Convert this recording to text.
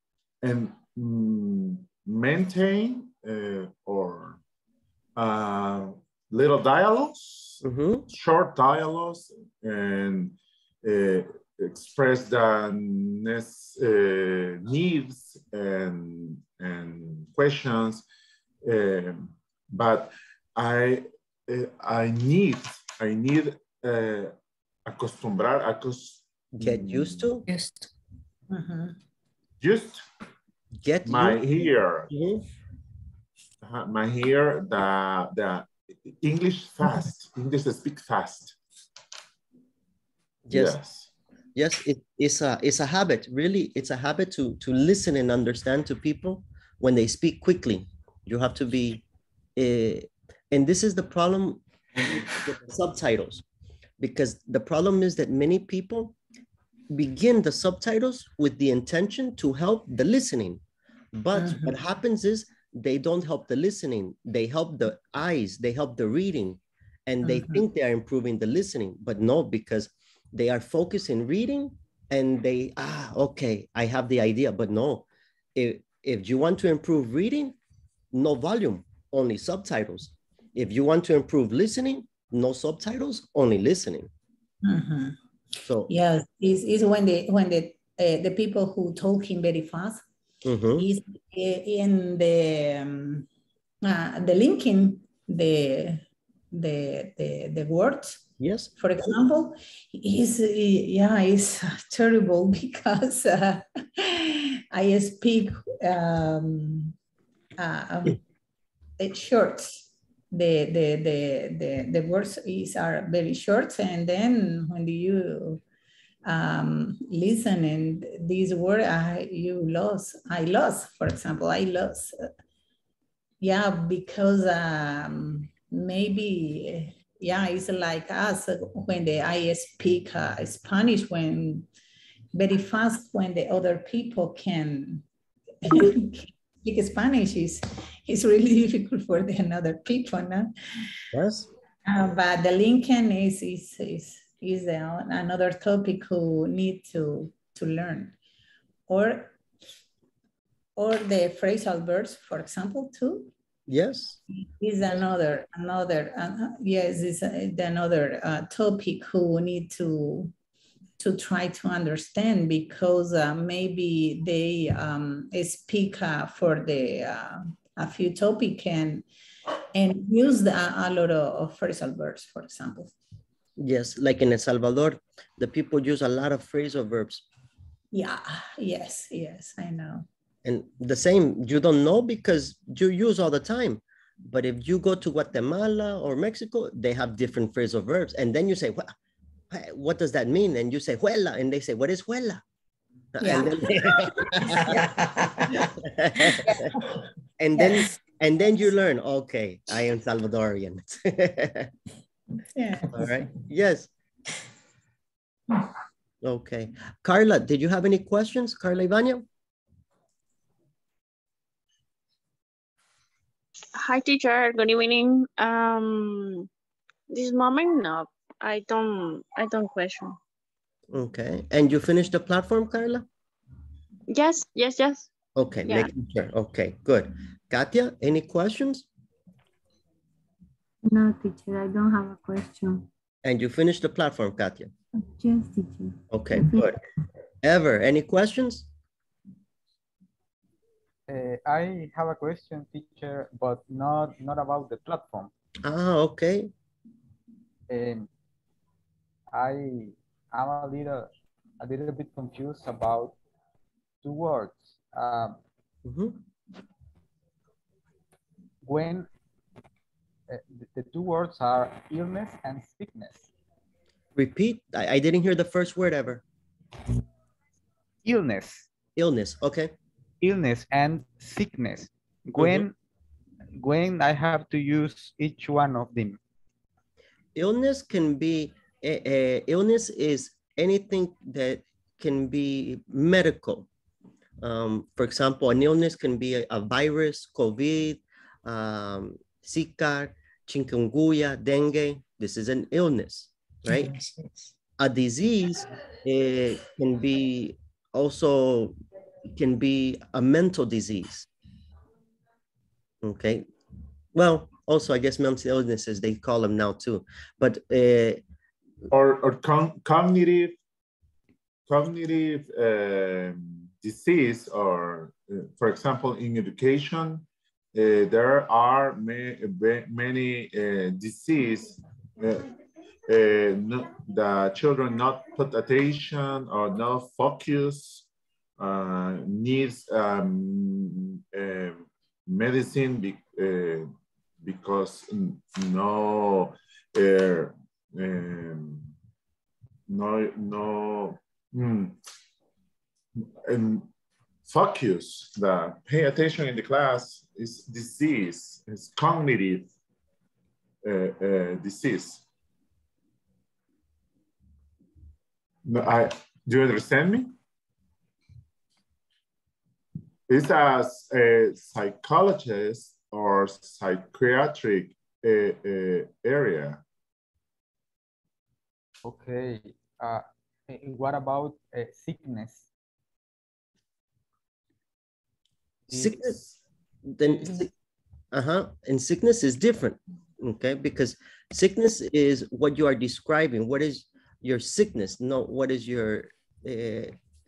and mm, maintain uh, or uh, little dialogues, Mm-hmm. short dialogues, and uh, express the uh, needs and, and questions. Um, but I, uh, I need, I need uh, acostumbrar, acos- Get used to, Just Mhm. just get my used ear, uh, my ear, the, the English fast, English speak fast. Yes. Yes. Yes, it, it's a it's a habit. Really, it's a habit to to listen and understand to people when they speak quickly. You have to be, uh, and this is the problem with the subtitles, because the problem is that many people begin the subtitles with the intention to help the listening, but what happens is they don't help the listening. They help the eyes. They help the reading, and they Mhm. think they are improving the listening, but no, because they are focused in reading and they ah okay i have the idea but no if if you want to improve reading no volume only subtitles if you want to improve listening no subtitles only listening. Mhm. so Yes, is is when the when the uh, the people who talking very fast mhm, is uh, in the um, uh, the linking the the the the words. Yes. For example is yeah it's terrible because uh, i speak um, uh, um, it short the, the the the the words is are very short and then when you um, listen and these word I you lost I lost for example I lost. Yeah because um, maybe yeah it's like us when the I speak uh, Spanish when very fast when the other people can speak Spanish is is really difficult for the another people no? yes. Uh, but the linking is is is is a- another topic who need to to learn, or or the phrasal verbs, for example, too, yes. Is another another uh, yes is another uh, topic who need to to try to understand because uh, maybe they um, speak uh, for the uh, a few topic and and use the, a lot of, of phrasal verbs, for example. Yes, like in El Salvador, the people use a lot of phrasal verbs. Yeah, yes, yes, I know. And the same, you don't know because you use all the time. But if you go to Guatemala or Mexico, they have different phrasal verbs. And then you say, what, what does that mean? And you say, huela. And they say, what is huela? Yeah. And then, and then, and then you learn, okay, I am Salvadorian. Yeah. All right. Yes. Okay. Carla, did you have any questions? Carla Ivania? Hi, teacher. Good evening. Um, this moment, no, I don't. I don't question. Okay. And you finished the platform, Carla? Yes, yes, yes. Okay, Yeah. making sure. Okay, good. Katia, any questions? No, teacher, I don't have a question. And you finished the platform, Katia? Yes, teacher. Okay, good. Ever, any questions? Uh, I have a question, teacher, but not not about the platform. Ah, okay. Um, I am a little a little bit confused about two words. Um, Mhm. when uh, the, the two words are illness and sickness. Repeat. I, I didn't hear the first word ever. Illness, Illness. Okay. illness and sickness. When when I have to use each one of them. illness can be uh, illness is anything that can be medical. Um, for example an illness can be a, a virus covid um, zika chikungunya dengue. This is an illness right? Yes, a disease eh, can be also can be a mental disease. Okay? Well also i guess mental illnesses they call them now too. But uh, or or con- cognitive cognitive um, disease or uh, for example in education uh, there are ma- ba- many uh, disease uh, uh, no, the children not put attention or not focus uh, needs um, uh, medicine be, because no um, no no hmm, and focus the pay attention in the class is disease is cognitive uh, uh, disease. No, I do you understand me? It's as a psychologist or psychiatric uh, area Okay. Uh, what about uh, sickness? sickness then uh-huh and sickness is different okay because sickness is what you are describing what is your sickness no what is your uh,